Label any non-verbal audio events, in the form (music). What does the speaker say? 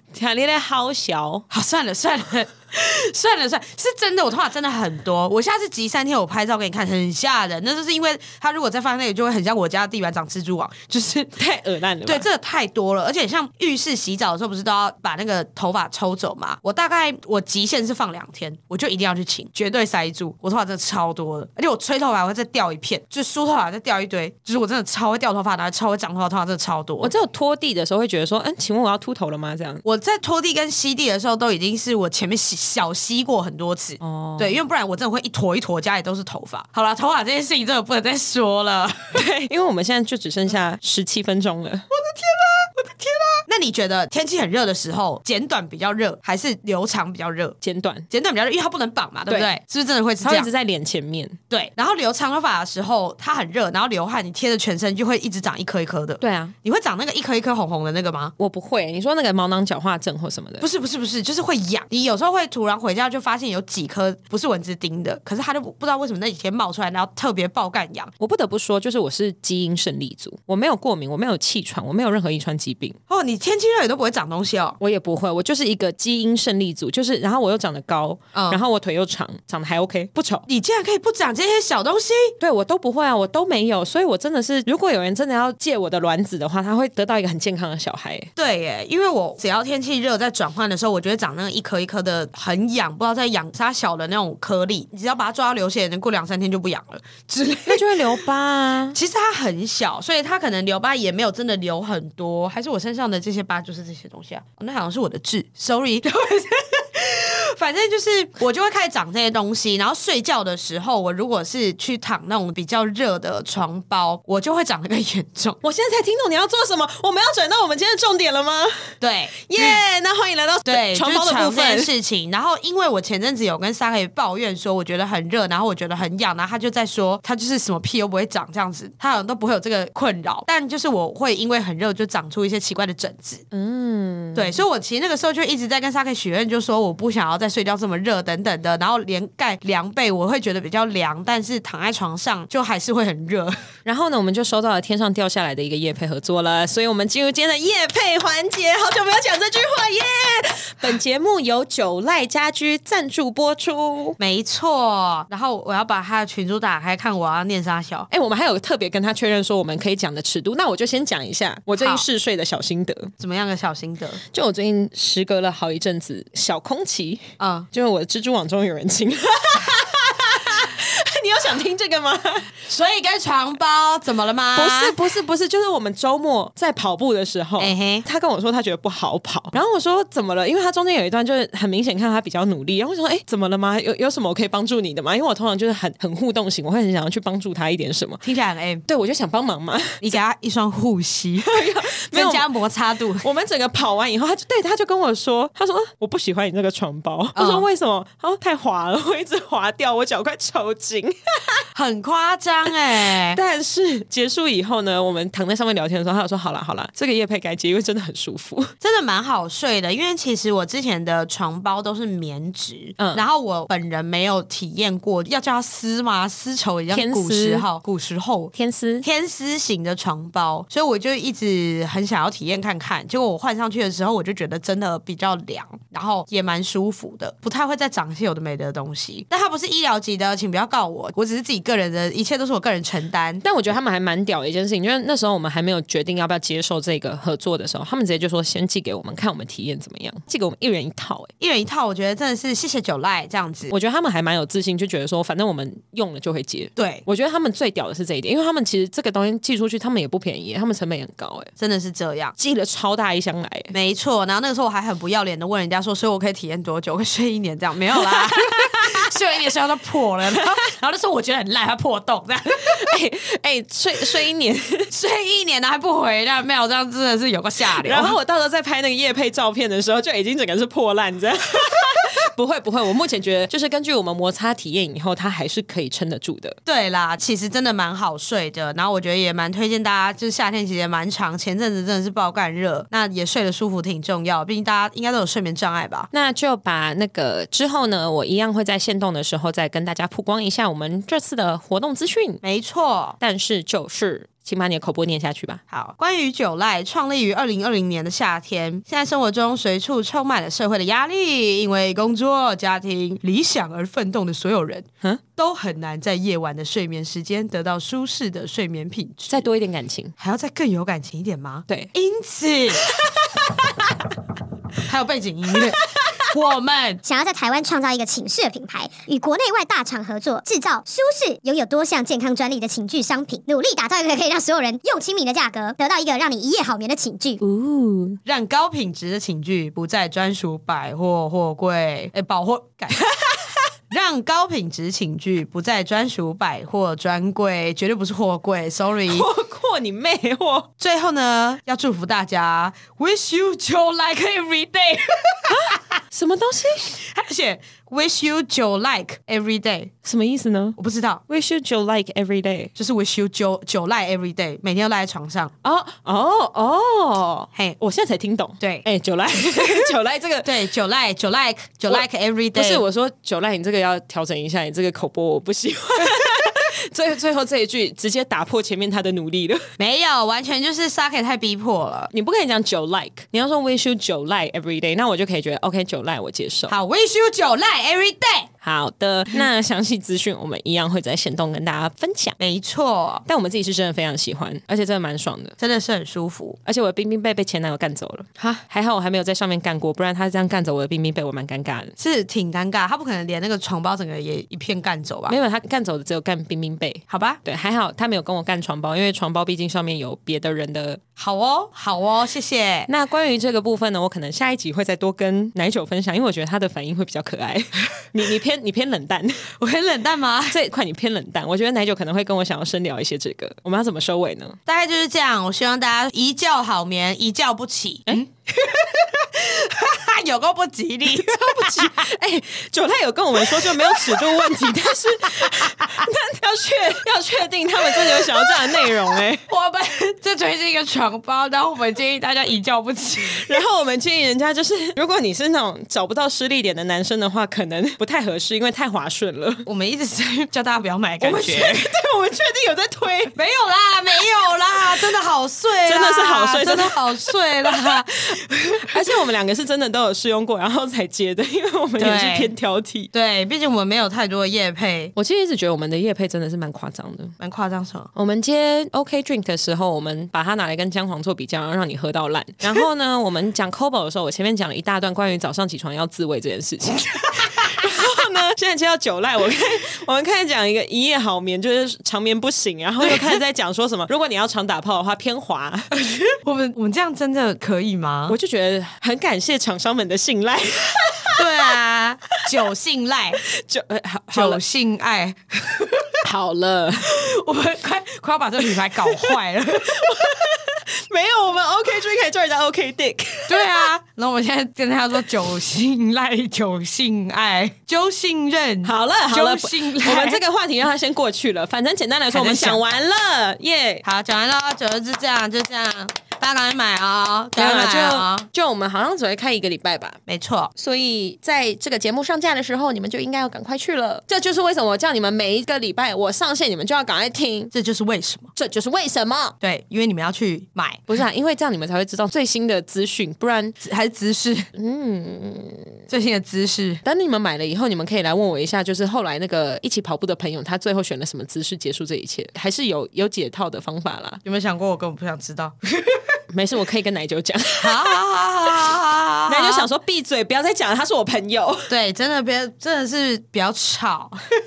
听你嘞，好小。好，算了算了 (laughs) 算了算了，是真的，我头发真的很多。我下次集三天，我拍照给你看，很吓人。那就是因为它如果再放在那里，就会很像我家的地板长蜘蛛网，就是。太恶烂了吧，对，这个太多了，而且像浴室洗澡的时候，不是都要把那个头发抽走吗？我大概我极限是放两天，我就一定要去清，绝对塞住。我头发真的超多的，而且我吹头发会再掉一片，就梳头发再掉一堆，就是我真的超会掉头发，然后超会长头发，头发真的超多。我只有拖地的时候会觉得说，嗯，请问我要秃头了吗？这样我在拖地跟吸地的时候，都已经是我前面洗小吸过很多次。哦，对，因为不然我真的会一坨一坨，家里都是头发。好了，头发这件事情真的不能再说了。 (laughs) 对，因为我们现在就只剩下十七分钟了。那你觉得天气很热的时候，剪短比较热，还是留长比较热？剪短，剪短比较热，因为它不能绑嘛，对不对对？是不是真的会是它这会一样直？在脸前面。对。然后留长头发的时候，它很热，然后流汗，你贴着全身就会一直长一颗一颗的。，对啊，你会长那个一颗一颗红红的那个吗？我不会。你说那个毛囊角化症或什么的，不是不是不是，就是会痒。你有时候会突然回家就发现有几颗不是蚊子叮的，可是它就不不知道为什么那几天冒出来，然后特别爆干痒。我不得不说，就是我是基因胜利组，我没有过敏，我没有气喘，我没有任何遗传疾病，哦，你天气热也都不会长东西哦。我也不会，我就是一个基因胜利组，就是然后我又长得高，嗯然后我腿又长，长得还 OK，不丑，你竟然可以不长这些小东西？对我都不会啊，我都没有，所以我真的是，如果有人真的要借我的卵子的话，他会得到一个很健康的小孩、欸对耶，因为我只要天气热，在转换的时候，我就会长那个一颗一颗的很痒，不知道在痒啥小的那种颗粒。你只要把它抓到流血，能过两三天就不痒了之类那就会留疤啊。其实它很小，所以它可能留疤也没有真的留很多，还是我身上的这些些八就是这些东西啊。哦那好像是我的痣，sorry。反正就是我就会开始长这些东西，然后睡觉的时候，我如果是去躺那种比较热的床包，我就会长得更严重。 (laughs) 我现在才听懂你要做什么，我们要转到我们今天的重点了吗？对，耶、那欢迎来到对，床包就是的部床这件分。事情。然后，因为我前阵子有跟沙可抱怨说，我觉得很热，然后我觉得很痒，然后他就在说，他就是什么屁都不会长这样子，他好像都不会有这个困扰。但就是我会因为很热就长出一些奇怪的疹子，嗯，对，所以我其实那个时候就一直在跟沙可许愿，就说我不想要再睡觉这么热等等的，然后连盖凉被我会觉得比较凉，但是躺在床上就还是会很热。 (laughs) 然后呢，我们就收到了天上掉下来的一个叶配合作了，所以我们进入今天的叶配环节。好久没有讲这句话耶！ (laughs) 本节目由九赖家居赞助播出。没错，然后我要把他的群主打开看，我要念啥小。哎、我们还有特别跟他确认说我们可以讲的尺度，那我就先讲一下我最近好嗜睡的小心得。怎么样个小心得？就我最近时隔了好一阵子小空期，嗯，就是我的蜘蛛网终于有人清。 (laughs) 你有想听这个吗？所以跟床包怎么了吗？不是，不是不是，就是我们周末在跑步的时候，哎嘿他跟我说他觉得不好跑，然后我说怎么了？因为他中间有一段就是很明显看到他比较努力，然后我想说哎怎么了吗？有有什么我可以帮助你的吗？因为我通常就是很很互动型，我会很想要去帮助他一点什么。听起来很 M。对，我就想帮忙嘛。 (laughs) 你给他一双护膝，没有增加摩擦度。我们整个跑完以后，他就对他就跟我说，他说啊我不喜欢你这个床包。我说为什么？他说太滑了，我一直滑掉，我脚快抽筋。很夸张哎。但是结束以后呢，我们躺在上面聊天的时候，他就说好啦好啦，这个夜配该接，因为真的很舒服。 (laughs) 真的蛮好睡的，因为其实我之前的床包都是棉质，嗯然后我本人没有体验过，要叫它丝吗？丝绸一样天，丝古时候，古时候。天丝天丝型的床包，所以我就一直很想要体验看看。结果我换上去的时候，我就觉得真的比较凉，然后也蛮舒服的，不太会再长一些有的没的东西。但它不是医疗级的，请不要告我，我只是自己个人的，一切都是我个人承担。但我觉得他们还蛮屌的一件事情，就是那时候我们还没有决定要不要接受这个合作的时候，他们直接就说先寄给我们看我们体验怎么样，寄给我们一人一套、欸。一人一套，我觉得真的是谢谢九赖这样子。我觉得他们还蛮有自信，就觉得说反正我们用了就会接。对，我觉得他们最屌的是这一点，因为他们其实这个东西寄出去，他们也不便宜，他们成本也很高哎、真的是这样。寄了超大一箱来、欸没错，然后那个时候我还很不要脸的问人家说，所以我可以体验多久？我可以睡一年这样？没有 (laughs) 啦，睡一年睡到都破了，然后 (laughs) 然后那时候我觉得很烂，还破洞这样， (laughs) 哎哎， (laughs) 睡睡一年，睡一年然后还不回，那没有这样真的是有个下流。然后我到时候在拍那个夜配照片的时候，就已经整个是破烂这样。 (laughs) 不会不会，我目前觉得就是根据我们摩擦体验以后，它还是可以撑得住的。对啦，其实真的蛮好睡的，然后我觉得也蛮推荐大家，就是夏天其实也蛮长，前阵子真的是爆干热，那也睡得舒服挺重要，毕竟大家应该都有睡眠障碍吧。那就把那个之后呢，我一样会在限动的时候再跟大家曝光一下我们这次的活动资讯。没错，但是就是，请把你的口播念下去吧。好，关于九赖创立于二零二零年的夏天，现在生活中随处充满了社会的压力，因为工作、家庭、理想而奋斗的所有人嗯，都很难在夜晚的睡眠时间得到舒适的睡眠品质。再多一点感情，还要再更有感情一点吗？ (laughs) 对，因此， (laughs) 还有背景音乐，我们想要在台湾创造一个情趣的品牌，与国内外大厂合作，制造舒适、拥有多项健康专利的情趣商品，努力打造一个可以让所有人用亲民的价格，得到一个让你一夜好眠的寝具。哦，让高品质的寝具不再专属百货货柜，哎、百货 (laughs) 改。让高品质寝具不再专属百货专柜，绝对不是货柜，sorry。我过你妹我！最后呢，要祝福大家，wish you joy like every day， (laughs) 什么东西？而且 wish you joy like every day， (laughs) 什么意思呢我不知道， ？We should you like every day。就是 wish you joy 酒赖 every day，每天都赖在床上。哦哦哦！嘿我现在才听懂。对哎、九赖 (laughs) 九赖这个对，酒赖酒 like 酒 like every 不 day，是我说九赖，你这个要调整一下，你这个口播我不喜欢。 (laughs) 最最后这一句直接打破前面他的努力了。没有，完全就是 s a k 太逼迫了。你不可以讲九 like，你要说 wish you 九 like every day，那我就可以觉得 OK 九 like 我接受。好，wish you 酒赖 every day。好的，那详细资讯我们一样会在线动跟大家分享。没错，但我们自己是真的非常喜欢，而且真的蛮爽的。真的是很舒服。而且我的冰冰被被前男友干走了，哈，还好我还没有在上面干过，不然他这样干走我的冰冰被我蛮尴尬的。是挺尴尬，他不可能连那个床包整个也一片干走吧没？有，他干走的只有干冰冰被。好吧，对，还好他没有跟我干床包，因为床包毕竟上面有别的人的。好哦，好哦，谢谢。那关于这个部分呢，我可能下一集会再多跟奶酒分享，因为我觉得他的反应会比较可爱。 (laughs) 你你偏你偏冷淡， (laughs) 我很冷淡吗？这一块你偏冷淡，我觉得奶酒可能会跟我想要深聊一些这个。我们要怎么收尾呢？ (laughs) 大概就是这样。我希望大家一觉好眠，一觉不起。嗯， (laughs) 有够不吉利。不急，哎、九太有跟我们说就没有尺度问题，但是 (laughs) 但要确要确定他们真的有想要这样的内容哎、 (laughs) 我们这只是一个床包，但我们建议大家一觉不起。 (laughs) 然后我们建议人家就是， (laughs) 如果你是那种找不到失力点的男生的话，可能不太合适，因为太滑顺了。 (laughs) 我们一直是叫大家不要买，感我们确 (laughs) 觉对，我们确定有在推。 (laughs) 没有啦，没有 (laughs) 啦，真的好睡啦，真的是好睡真真的的好睡啦。 (laughs) 而且我们两个是真的都有试用过，然后才接的，因为我们也是对偏挑剔。对，毕竟我们没有太多的夜配，我其实一直觉得我们的叶配真的是蛮夸张的。蛮夸张什么？我们接 OK Drink 的时候，我们把它拿来跟姜黄做比较，然后让你喝到烂。然后呢，我们讲 Cobo 的时候，我前面讲了一大段关于早上起床要自慰这件事 (laughs) 情。然后呢，现在接到酒赖，我看我们开始讲一个一夜好眠，就是长眠不醒，然后又开始在讲说什么，如果你要常打炮的话偏滑，我们我们这样真的可以吗 (laughs) 我？就觉得很感谢厂商们的信赖。对啊， (laughs) 酒信赖，酒呃好好了酒性爱，好了，我们 (laughs) 快快要把这个品牌搞坏了。 (laughs) 没有我们 OK Drink 还叫人家 OK Dick。 (laughs) 对啊，然后我现在跟大家说酒信赖，酒性爱，酒信任。好了好了，揪心 (laughs) 来我们这个话题让它先过去了。反正简单来说，我们讲完了，耶。好，讲完了，酒就是这样，就这样，大家赶紧买哦，没赶有紧买啦，哦就。就我们好像只会开一个礼拜吧，没错，所以在这个节目上架的时候，你们就应该要赶快去了。这就是为什么我叫你们每一个礼拜我上线，你们就要赶快听。这就是为什么。这就是为什么。对，因为你们要去买，不是啊，因为这样你们才会知道最新的资讯，不然还是姿势？ (laughs) 嗯，最新的姿势。等你们买了以后，你们可以来问我一下，就是后来那个一起跑步的朋友，他最后选了什么姿势结束这一切，还是有有解套的方法啦。有没有想过我根本不想知道？没事，我可以跟奶酒 (laughs) 讲。 (laughs) 好好好好好好然后就想说，说闭嘴，不要再讲了，他是我朋友。对，真的别，真的是比较吵。